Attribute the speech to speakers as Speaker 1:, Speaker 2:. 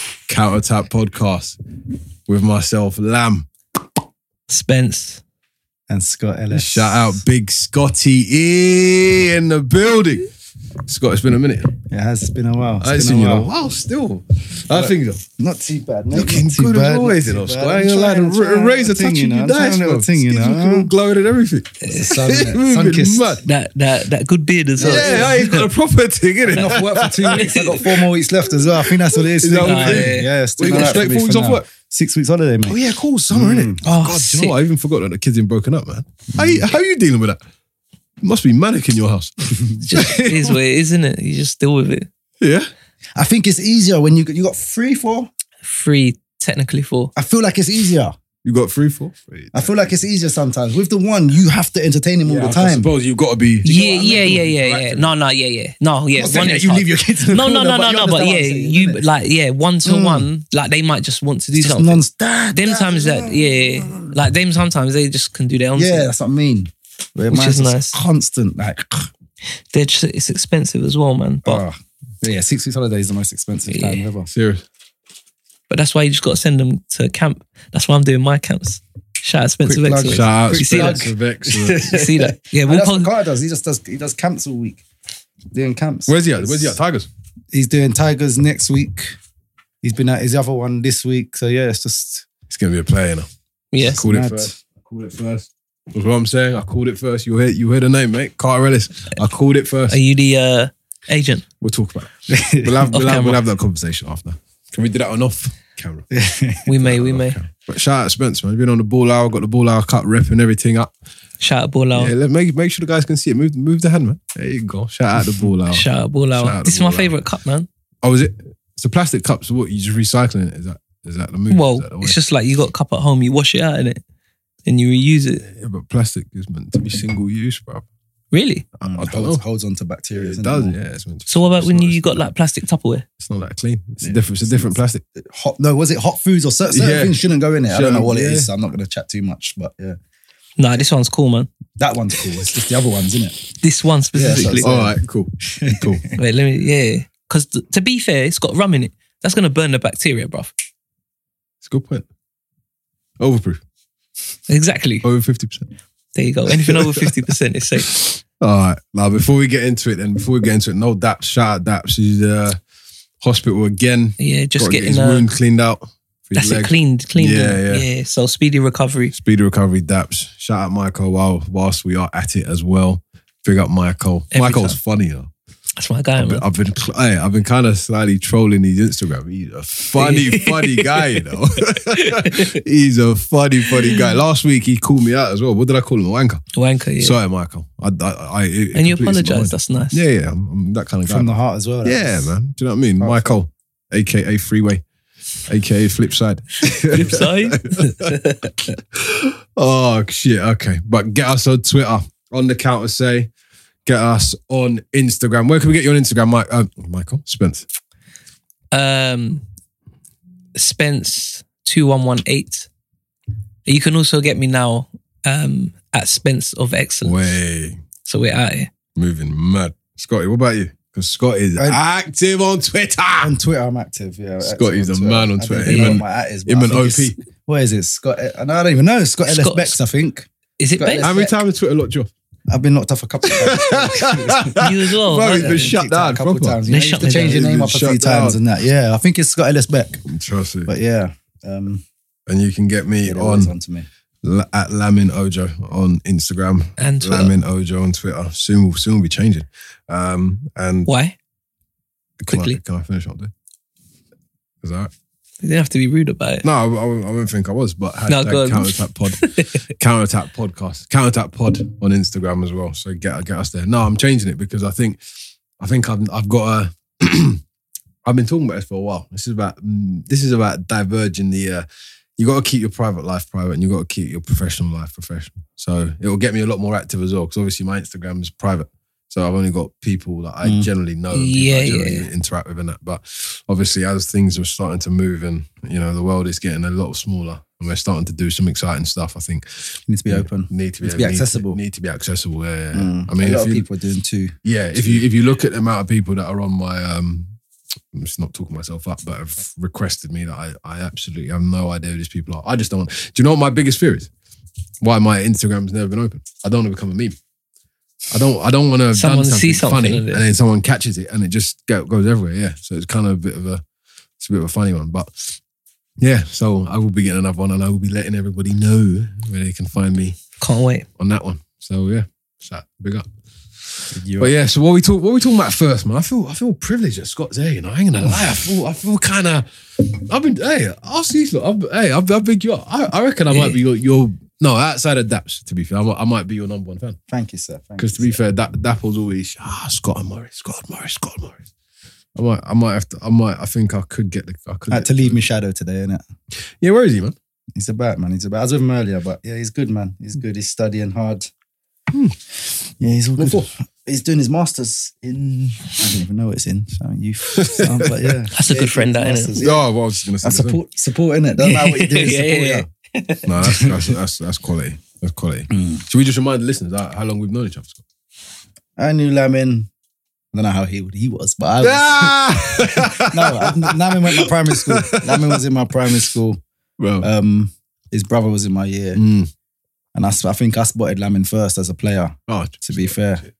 Speaker 1: Counterattack Podcast with myself, Lamb.
Speaker 2: Spence.
Speaker 3: and Scott Ellis.
Speaker 1: Shout out Big Scotty E in the building. Scott, it's been a minute.
Speaker 3: It has been a while. It's
Speaker 1: I ain't
Speaker 3: been
Speaker 1: seen you in a
Speaker 3: while.
Speaker 1: while still. I think
Speaker 3: Not too bad. Mate.
Speaker 1: looking
Speaker 3: Not too
Speaker 1: good
Speaker 3: bad.
Speaker 1: as always, you
Speaker 3: not
Speaker 1: know,
Speaker 3: too
Speaker 1: Scott.
Speaker 3: bad.
Speaker 1: I ain't gonna lie,
Speaker 3: I'm trying-
Speaker 1: the
Speaker 3: I'm
Speaker 1: razor
Speaker 3: thinking,
Speaker 1: touching you
Speaker 3: I'm
Speaker 1: nice,
Speaker 3: trying a
Speaker 1: bro.
Speaker 3: little thing, you
Speaker 1: Skin's looking all
Speaker 3: know.
Speaker 1: glowing and everything.
Speaker 3: Eh, sun,
Speaker 1: It's moving
Speaker 3: sun-kissed.
Speaker 1: mad.
Speaker 2: That that that good beard as well.
Speaker 1: Yeah, I ain't got a proper thing, innit?
Speaker 3: Off work for two weeks. I got four more weeks left as well. I think that's what it is.
Speaker 1: Is that what
Speaker 2: it
Speaker 3: yeah,
Speaker 2: is?
Speaker 3: yeah. it's
Speaker 1: Well, you
Speaker 3: still
Speaker 1: got
Speaker 3: alright for
Speaker 1: straight
Speaker 3: me
Speaker 1: four
Speaker 3: for
Speaker 1: weeks off
Speaker 3: now.
Speaker 1: work?
Speaker 3: Six weeks holiday, mate.
Speaker 1: Oh yeah, cool, summer,
Speaker 3: Mm.
Speaker 1: innit?
Speaker 2: Oh,
Speaker 1: God, do you
Speaker 2: sick.
Speaker 1: know what? I even forgot that the kids been broken up, man. How you, how you dealing with that? Must be manic in your house.
Speaker 2: It's just it is what it is, isn't it? You just deal with it.
Speaker 1: Yeah.
Speaker 3: I think it's easier when you got, you got three, four.
Speaker 2: Three, technically four.
Speaker 3: I feel like it's easier.
Speaker 1: You got three, four.
Speaker 3: I feel like it's easier sometimes. With the one, you have to entertain him all the
Speaker 1: I
Speaker 3: time.
Speaker 1: suppose you've got to be.
Speaker 2: Yeah, yeah, yeah, yeah, yeah. No, no, yeah, yeah. No, yeah.
Speaker 3: I'm not saying
Speaker 2: One
Speaker 3: that
Speaker 2: is
Speaker 3: you
Speaker 2: hard.
Speaker 3: leave your kids. in the
Speaker 2: no, no,
Speaker 3: corner,
Speaker 2: no, no,
Speaker 3: you
Speaker 2: no. But
Speaker 3: understand
Speaker 2: yeah,
Speaker 3: what I'm saying,
Speaker 2: you
Speaker 3: innit?
Speaker 2: like yeah, one to
Speaker 3: Mm.
Speaker 2: one. Like they might just want to do
Speaker 3: Just
Speaker 2: something.
Speaker 3: non Dad,
Speaker 2: them
Speaker 3: dad,
Speaker 2: times that
Speaker 3: dad.
Speaker 2: yeah, like them sometimes they just can do their own.
Speaker 3: Yeah,
Speaker 2: thing.
Speaker 3: that's what I mean. Where
Speaker 2: Which is
Speaker 3: mine's just
Speaker 2: nice.
Speaker 3: Constant, like,
Speaker 2: They're just, it's expensive as well, man. But
Speaker 3: oh. yeah, six weeks holiday is the most expensive time
Speaker 2: Yeah.
Speaker 3: ever.
Speaker 1: Serious.
Speaker 2: but that's why you just got to send them to camp. That's why I'm doing my camps. Shout out Spencer
Speaker 3: Quick plug.
Speaker 2: Vexel.
Speaker 1: Shout out
Speaker 2: You see that?
Speaker 1: Spencer Vex.
Speaker 2: You see that? Yeah,
Speaker 3: And
Speaker 2: we'll
Speaker 3: that's what
Speaker 2: post,
Speaker 3: Carter does. He just does. He does camps all week, doing camps.
Speaker 1: Where's he at? Where's he at? Tigers.
Speaker 3: He's doing Tigers next week. He's been at his other one this week. So yeah, it's just
Speaker 1: It's gonna be a player. You know?
Speaker 2: yeah.
Speaker 1: Called it
Speaker 3: mad.
Speaker 1: first. I called it first. That's what I'm saying. I called it first. You hear, you hear the name, mate. Carter Ellis. I called it first.
Speaker 2: Are you the uh, agent?
Speaker 1: We'll talk about it. We'll have,
Speaker 2: Off
Speaker 1: we'll, have, we'll
Speaker 2: camera.
Speaker 1: have that conversation after. Can we do that on off camera?
Speaker 2: We may, we may.
Speaker 1: But shout out Spence, man. You've been on the ball hour, got the ball hour cut, repping everything up.
Speaker 2: Shout out Ball out.
Speaker 1: Yeah, let, make, make sure the guys can see it. Move, move the hand, man. There you go. Shout out the ball hour.
Speaker 2: Shout out Ball out.
Speaker 1: Shout out
Speaker 2: this is my
Speaker 1: Ball Out.
Speaker 2: favorite cup, man.
Speaker 1: Oh, is it? It's a plastic cup. So what? You just recycling it? Is that is that the move?
Speaker 2: Well,
Speaker 1: Is that the way?
Speaker 2: it's just like you got a cup at home, you wash it out in it, and you reuse it.
Speaker 1: yeah, but plastic is meant to be single use, bro.
Speaker 2: Really?
Speaker 1: I, I don't
Speaker 3: holds,
Speaker 1: know.
Speaker 3: holds on to bacteria.
Speaker 1: It
Speaker 3: isn't
Speaker 1: does, yeah. It's meant to,
Speaker 2: So what about
Speaker 1: It's
Speaker 2: when
Speaker 1: nice.
Speaker 2: you got like plastic Tupperware?
Speaker 1: it's not that clean. It's a
Speaker 3: Yeah.
Speaker 1: different. It's a different plastic.
Speaker 3: Hot, no, was it hot foods or certain, certain
Speaker 1: Yeah.
Speaker 3: things shouldn't go in there? I don't
Speaker 1: Shouldn't,
Speaker 3: know what
Speaker 1: yeah.
Speaker 3: it is. So I'm not going to chat too much, but yeah,
Speaker 2: Nah, this one's cool, man.
Speaker 3: that one's cool. It's just the other ones, isn't it?
Speaker 2: This one
Speaker 3: that's
Speaker 2: specifically.
Speaker 3: Yeah.
Speaker 1: All right, cool, cool.
Speaker 2: Wait, let me. Yeah, because to be fair, it's got rum in it. That's gonna burn the bacteria, bruv.
Speaker 1: It's a good point. Overproof.
Speaker 2: Exactly.
Speaker 1: Over fifty percent.
Speaker 2: There you go. Anything over fifty percent is safe.
Speaker 1: All right. Now, before we get into it, then before we get into it, no Daps. Shout out Daps. He's uh, hospital again.
Speaker 2: Yeah, just
Speaker 1: Gotta get
Speaker 2: getting
Speaker 1: his
Speaker 2: uh,
Speaker 1: wound cleaned out. for his
Speaker 2: that's it
Speaker 1: leg.
Speaker 2: cleaned, cleaned.
Speaker 1: Yeah,
Speaker 2: Yeah,
Speaker 1: yeah.
Speaker 2: yeah. So speedy recovery.
Speaker 1: Speedy recovery daps. Shout out Michael while whilst we are at it as well. Big up Michael.
Speaker 2: Every
Speaker 1: Michael's
Speaker 2: time.
Speaker 1: funny. You know.
Speaker 2: That's my guy, man.
Speaker 1: But I've been cl- hey, I've been kind of slightly trolling his Instagram. He's a funny, funny guy, you know. He's a funny, funny guy. Last week he called me out as well. What did I call him? A wanker.
Speaker 2: Wanker. Yeah.
Speaker 1: Sorry, Michael. I, I, I, it- it
Speaker 2: and
Speaker 1: completely
Speaker 2: you
Speaker 1: slipped my
Speaker 2: apologise.
Speaker 1: mind.
Speaker 2: That's nice.
Speaker 1: Yeah, yeah. I'm, I'm that kind of guy.
Speaker 3: From the heart as well.
Speaker 1: yeah, man. Do you know what I mean?
Speaker 2: Oh.
Speaker 1: Michael, aka Freeway, aka Flipside.
Speaker 2: Flip side.
Speaker 1: Oh shit. Okay. But get us on Twitter on the counter say. Get us on Instagram. Where can we get you on Instagram, Mike? Uh, Michael Spence.
Speaker 2: um, Spence two one one eight. You can also get me now um, at Spence of Excellence.
Speaker 1: Way
Speaker 2: So we're out here.
Speaker 1: moving mad. Scotty, what about you? Because Scott is
Speaker 3: I-
Speaker 1: active on Twitter.
Speaker 3: On Twitter, I'm active. Yeah,
Speaker 1: Scotty's
Speaker 3: active
Speaker 1: a
Speaker 3: Twitter.
Speaker 1: man on
Speaker 3: I don't
Speaker 1: Twitter.
Speaker 3: even
Speaker 1: Him
Speaker 3: know
Speaker 1: and-
Speaker 3: what my at is, but
Speaker 1: Him
Speaker 3: I
Speaker 1: and
Speaker 3: think
Speaker 1: OP.
Speaker 3: it's- What is it, Scott? I know I don't even know. Scott Ellis
Speaker 2: Scott's-
Speaker 3: Becks, I think.
Speaker 2: Is it
Speaker 3: Got
Speaker 2: Bex?
Speaker 1: How many
Speaker 3: Beck.
Speaker 1: times has Twitter locked you off?
Speaker 3: I've been knocked off a couple of times.
Speaker 2: You as well.
Speaker 1: Bro,
Speaker 2: weren't
Speaker 1: he's been
Speaker 2: you?
Speaker 1: shut
Speaker 3: TikTok
Speaker 1: down
Speaker 3: a couple of
Speaker 1: proper.
Speaker 3: times. You
Speaker 2: They
Speaker 3: know, you
Speaker 2: shut
Speaker 3: have to
Speaker 2: me
Speaker 3: change
Speaker 1: down.
Speaker 3: your name up a
Speaker 1: Shut
Speaker 3: few
Speaker 1: down.
Speaker 3: times and that. Yeah, I think it's Scott Ellis Beck.
Speaker 1: Trust me.
Speaker 3: But yeah, um,
Speaker 1: And you can get me
Speaker 3: it
Speaker 1: on
Speaker 3: always on to me.
Speaker 1: la- at Lamin Ojo on Instagram.
Speaker 2: And Twitter.
Speaker 1: Lamin Ojo on Twitter. Soon will soon will be changing. Um, and
Speaker 2: Why?
Speaker 1: can I,
Speaker 2: quickly.
Speaker 1: can I finish up there? Is that all right?
Speaker 2: You don't have to be rude about it.
Speaker 1: No, I, I, I don't think I was, but
Speaker 2: No, go
Speaker 1: hashtag counterattack
Speaker 2: on.
Speaker 1: pod, counterattack podcast, counterattack pod on Instagram as well. So get get us there. No, I'm changing it because I think I think I've I've got a. I've been talking about this for a while. This is about mm, this is about diverging the. Uh, you got to keep your private life private, and you got to keep your professional life professional. So it will get me a lot more active as well because obviously my Instagram is private. So I've only got people that I
Speaker 3: Mm.
Speaker 1: generally know, and people
Speaker 2: Yeah,
Speaker 1: I
Speaker 2: yeah,
Speaker 1: generally
Speaker 2: yeah.
Speaker 1: interact with, and that. But obviously as things are starting to move and you know the world is getting a lot smaller and we're starting to do some exciting stuff i think
Speaker 3: You need to be open.
Speaker 1: need to be,
Speaker 3: Need to be
Speaker 1: need
Speaker 3: accessible.
Speaker 1: need to be accessible yeah, yeah. yeah.
Speaker 3: Mm.
Speaker 1: i mean
Speaker 3: a
Speaker 1: if
Speaker 3: lot of
Speaker 1: you,
Speaker 3: people are doing too.
Speaker 1: yeah if you if you look at the amount of people that are on my um I'm just not talking myself up, but have requested me that I, I absolutely have no idea who these people are. I just don't want. Do you know what my biggest fear is? Why my Instagram's never been open? I don't want to become a meme. I don't. I don't want to have
Speaker 2: Someone
Speaker 1: done something,
Speaker 2: see something
Speaker 1: funny,
Speaker 2: of
Speaker 1: and
Speaker 2: it.
Speaker 1: then someone catches it, and it just go, goes everywhere. Yeah. So it's kind of a bit of a, it's a bit of a funny one, but yeah. So I will be getting another one, and I will be letting everybody know where they can find me
Speaker 2: Can't wait.
Speaker 1: on that one. So yeah, so big up. But yeah, so what we talk, what we talking about first, man? I feel, I feel privileged that Scott's there. You know, I ain't gonna lie. I feel, I feel kind of. I've been, hey, I'll see. Look, I'm, hey, I've, I've been. You up. I, I reckon I might be your, your no outside of Daps. To be fair, I might, I might be your number one fan
Speaker 3: Thank you, sir. Thank
Speaker 1: because to
Speaker 3: you,
Speaker 1: be
Speaker 3: sir.
Speaker 1: fair, that Dapple's always ah Scott and Morris, Scott and Morris, Scott and Morris. I might, I might have to, I might, I think I could get the, I could
Speaker 3: I had
Speaker 1: get
Speaker 3: to leave
Speaker 1: the-
Speaker 3: me shadow today, innit?
Speaker 1: Yeah, where is he, man?
Speaker 3: He's about man. He's about. I was with him earlier, but yeah, he's good, man. He's good. He's studying hard.
Speaker 2: Hmm.
Speaker 3: Yeah, he's all
Speaker 1: What
Speaker 3: good. He's doing his masters in. I don't even know what it's in. So you, but yeah,
Speaker 2: That's a good friend, that, innit?
Speaker 3: Masters,
Speaker 1: Yeah.
Speaker 3: yeah.
Speaker 1: Oh, well, I was just gonna say
Speaker 3: And support, support in it. Don't matter what you do,
Speaker 2: Yeah,
Speaker 3: support
Speaker 2: yeah,
Speaker 3: yeah.
Speaker 1: No, that's that's, that's that's quality. That's quality.
Speaker 3: Mm.
Speaker 1: Should we just remind the listeners how, how long we've known each other? Scott?
Speaker 3: I knew Lamin. I don't know how he he was, but I was.
Speaker 1: Ah!
Speaker 3: no, I- Lamin went to primary school. Lamin was in my primary school.
Speaker 1: Well,
Speaker 3: Um, his brother was in my year,
Speaker 1: mm.
Speaker 3: and I, s- I think I spotted Lamin first as a player.
Speaker 1: oh,
Speaker 3: To be fair,